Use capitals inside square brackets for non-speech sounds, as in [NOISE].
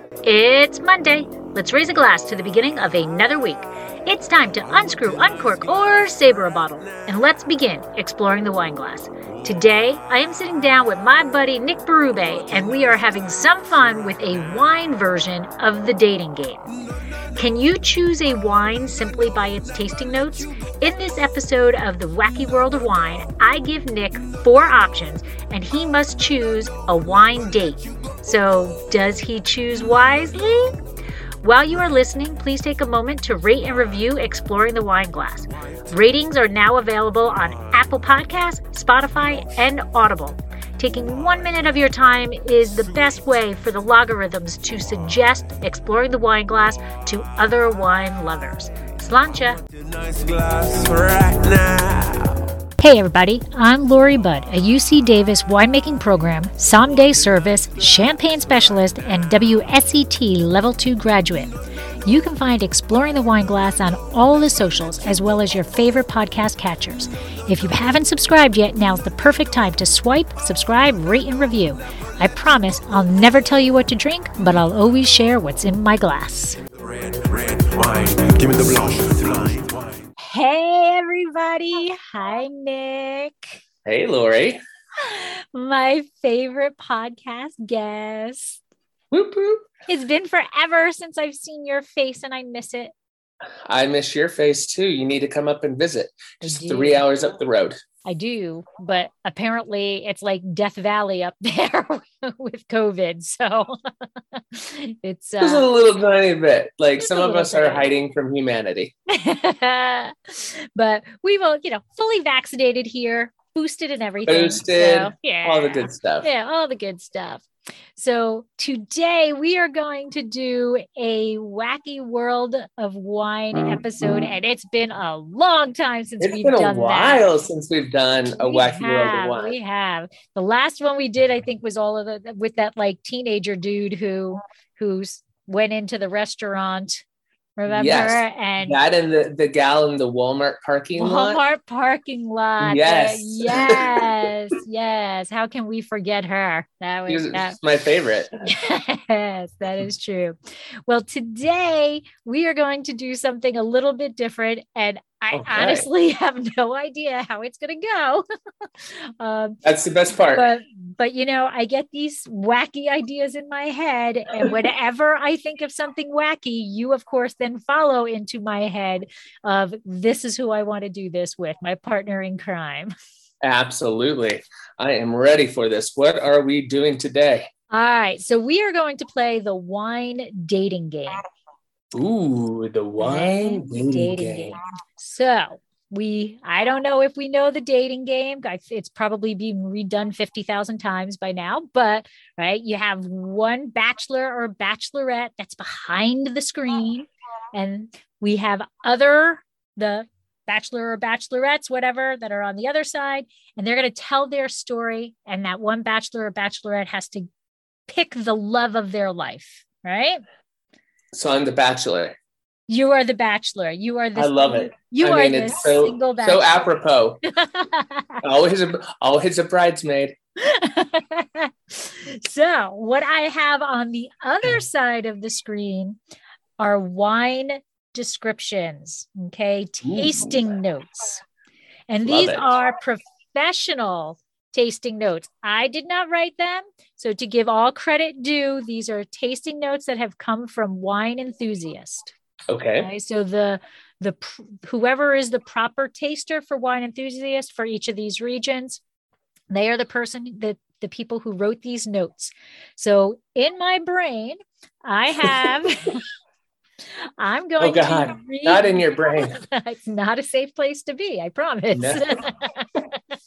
It's Monday. Let's raise a glass to the beginning of another week. It's time to unscrew, uncork, or savor a bottle. And let's begin exploring the wine glass. Today, I am sitting down with my buddy Nick Berube, and we are having some fun with a wine version of the dating game. Can you choose a wine simply by its tasting notes? In this episode of The Wacky World of Wine, I give Nick four options and he must choose a wine date. So, does he choose wisely? While you are listening, please take a moment to rate and review Exploring the Wine Glass. Ratings are now available on Apple Podcasts, Spotify, and Audible. Taking one minute of your time is the best way for the logarithms to suggest exploring the wine glass to other wine lovers. Sláinte. Hey everybody, I'm Lori Budd, a UC Davis winemaking program, someday service, champagne specialist, and WSET Level 2 graduate. You can find Exploring the Wine Glass on all the socials as well as your favorite podcast catchers. If you haven't subscribed yet, now's the perfect time to swipe, subscribe, rate, and review. I promise I'll never tell you what to drink, but I'll always share what's in my glass. Red, red Hey everybody. Hi Nick. Hey, Lori. My favorite podcast guest. Whoop, whoop. It's been forever since I've seen your face and I miss it. I miss your face too. You need to come up and visit. Just three hours up the road. I do, but apparently it's like Death Valley up [LAUGHS] there with COVID. So [LAUGHS] it's Just a uh, little tiny bit. Like some of us are hiding from humanity. [LAUGHS] but we will, you know, fully vaccinated here, boosted and everything. Boosted, So, yeah. All the good stuff. Yeah, all the good stuff. So today we are going to do a wacky world of wine mm-hmm. episode, and it's been a long time since It's we've done it. It's been a done while since we've done a We wacky world of wine. We have. The last one we did, I think, was all of the with that like teenager dude who who's went into the restaurant. Remember? Yes. And That and the, the gal in the Walmart parking lot. Walmart parking lot. Yes. Yes. [LAUGHS] Yes. How can we forget her? That was was that. my favorite. [LAUGHS] Yes, that is true. Well, today we are going to do something a little bit different, and I Okay. honestly [LAUGHS] have no idea how it's going to go. [LAUGHS] um, That's the best part. but but you know, I get these wacky ideas in my head, and [LAUGHS] whenever I think of something wacky, you of course then follow into my head of this is who I want to do this with, my partner in crime. Absolutely. I am ready for this. What are we doing today? All right, so we are going to play the wine dating game. Ooh, the wine Dating dating game. game. So we, I don't know if we know the dating game. It's probably been redone 50,000 times by now, but right, you have one bachelor or bachelorette that's behind the screen, uh-huh. and we have other, the bachelor or bachelorettes, whatever, that are on the other side, and they're going to tell their story. And that one bachelor or bachelorette has to pick the love of their life, right? So I'm the bachelor. You are the bachelor. You are the I love it. You I are mean, the so, single bachelor. so apropos. [LAUGHS] Always a, always a bridesmaid. [LAUGHS] so, what I have on the other side of the screen are wine descriptions, okay, tasting notes. And Love these it. are professional tasting notes. I did not write them. So, to give all credit due, these are tasting notes that have come from wine enthusiast. Okay. Okay, so the the whoever is the proper taster for wine enthusiasts for each of these regions, they are the person that the people who wrote these notes. So in my brain, I [LAUGHS] have. I'm going Oh God, to read. not in your [LAUGHS] brain. it's not a safe place to be. I promise. No.